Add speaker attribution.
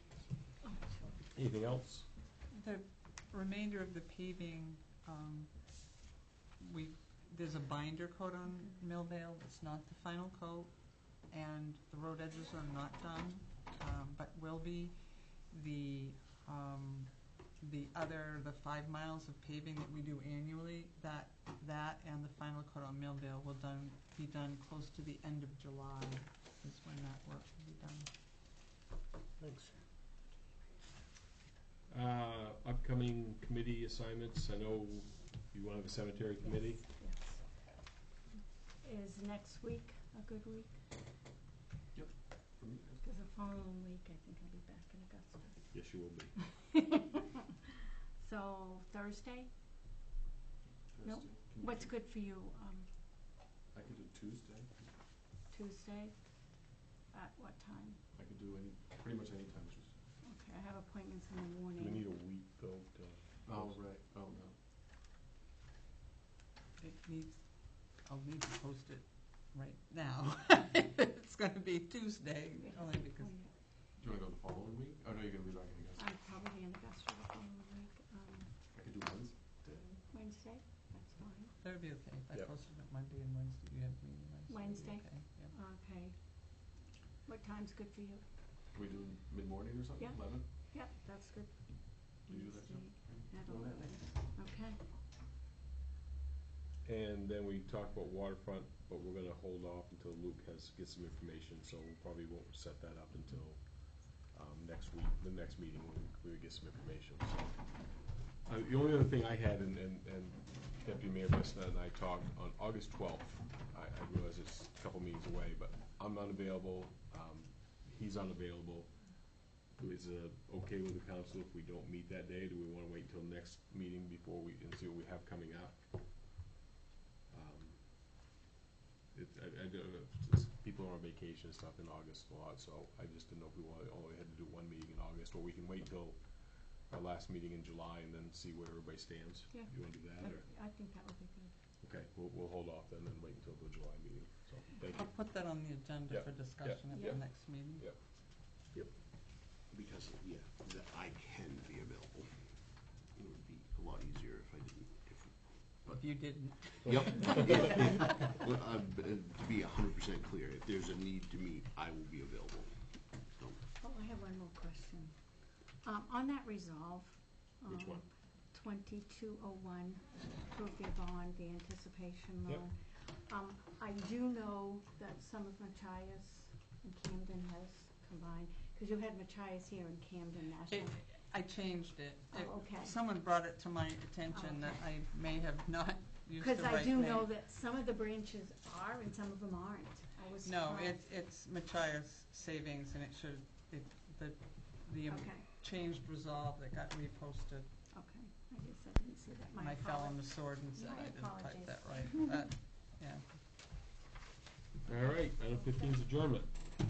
Speaker 1: Anything else?
Speaker 2: The remainder of the paving, um, we, there's a binder coat on Millvale, it's not the final coat, and the road edges are not done, um, but will be. The, um, the other, the five miles of paving that we do annually, that, that and the final coat on Millvale will done, be done close to the end of July, is when that work will be done.
Speaker 1: Thanks. Uh, upcoming committee assignments, I know you want to have a cemetery committee.
Speaker 3: Yes. Is next week a good week?
Speaker 1: Yep.
Speaker 3: Because the following week, I think I'll be back in Augusta.
Speaker 1: Yes, you will be.
Speaker 3: So Thursday,
Speaker 1: Mm-hmm.
Speaker 3: No.
Speaker 4: Thursday. Can you
Speaker 3: what's
Speaker 4: do-
Speaker 3: good for you? Um,
Speaker 4: I could do Tuesday,
Speaker 3: Tuesday, at what time?
Speaker 4: I could do any, pretty much any time Tuesday.
Speaker 3: Okay, I have appointments in the
Speaker 1: Do we
Speaker 3: morning.
Speaker 1: need a week though to?
Speaker 4: Oh, right, oh, no.
Speaker 2: It needs, I'll need to post it right now. It's gonna be Tuesday, only because,
Speaker 3: Oh, yeah.
Speaker 4: Do you wanna go the following week? Oh, no, you're gonna be back in Augusta.
Speaker 3: I'm probably in Augusta the following week, um,
Speaker 4: I could do Wednesday.
Speaker 3: Wednesday, that's fine.
Speaker 2: that would be okay, if I
Speaker 1: Yep.
Speaker 2: posted it Monday and Wednesday, you have meeting
Speaker 3: Wednesday.
Speaker 2: Wednesday. it'd be okay, yep.
Speaker 3: Okay. What time's good for you?
Speaker 4: Can we do mid-morning or something,
Speaker 3: Yeah.
Speaker 4: eleven?
Speaker 3: Yep, that's good.
Speaker 4: Can you do that, Jim?
Speaker 3: Wednesday At
Speaker 4: Go ahead.
Speaker 3: eleven, okay.
Speaker 1: And then we talked about waterfront, but we're gonna hold off until Luke has, gets some information, so we probably won't set that up until, um, next week, the next meeting, when we get some information, so. Uh, the only other thing I had, and, and, and Deputy Mayor Messina and I talked on August twelfth, I, I realize it's a couple meetings away, but I'm unavailable, um, he's unavailable. Is it okay with the council if we don't meet that day, do we wanna wait until next meeting before we, and see what we have coming up? Um, It, I, I don't know, it's- people are on vacation and stuff in August a lot, so I just didn't know if we wanted, only had to do one meeting in August, or we can wait till our last meeting in July and then see where everybody stands.
Speaker 3: Yeah.
Speaker 1: You wanna do that, or,
Speaker 3: I think that would be good.
Speaker 1: okay, we'll, we'll hold off then and wait until the July meeting, so, thank you.
Speaker 2: I'll put that on the agenda
Speaker 1: Yep,
Speaker 2: for discussion at
Speaker 3: yep.
Speaker 2: the next meeting.
Speaker 1: Yep.
Speaker 5: Because, yeah, that I can be available. It would be a lot easier if I didn't,
Speaker 2: If you didn't,
Speaker 5: if. Yep. But, uh, but, uh, To be a hundred percent clear, if there's a need to meet, I will be available. So,
Speaker 3: Oh, I have one more question. Um, on that resolve.
Speaker 1: Which
Speaker 3: um,
Speaker 1: one?
Speaker 3: Twenty-two oh one, approve the bond, the anticipation
Speaker 1: Yep.
Speaker 3: loan. Um, I do know that some of Machias and Camden has combined, because you had Machias here and Camden National.
Speaker 2: it, I changed it. It-
Speaker 3: Oh, okay. Oh,
Speaker 2: Someone brought it to my attention that I may have not used the
Speaker 3: Because
Speaker 2: right name.
Speaker 3: I do know that some of the branches are and some of them aren't. I was
Speaker 2: No,
Speaker 3: surprised.
Speaker 2: it's, it's Machias Savings, and it should, it, the, the um,
Speaker 3: Okay,
Speaker 2: changed resolve that got reposted.
Speaker 3: okay. I guess I didn't see that.
Speaker 2: And
Speaker 3: My
Speaker 2: I fell on
Speaker 3: apologies.
Speaker 2: the sword and said
Speaker 3: My
Speaker 2: I didn't
Speaker 3: apologies.
Speaker 2: type that right. That, yeah.
Speaker 1: All right, item fifteen is adjournment,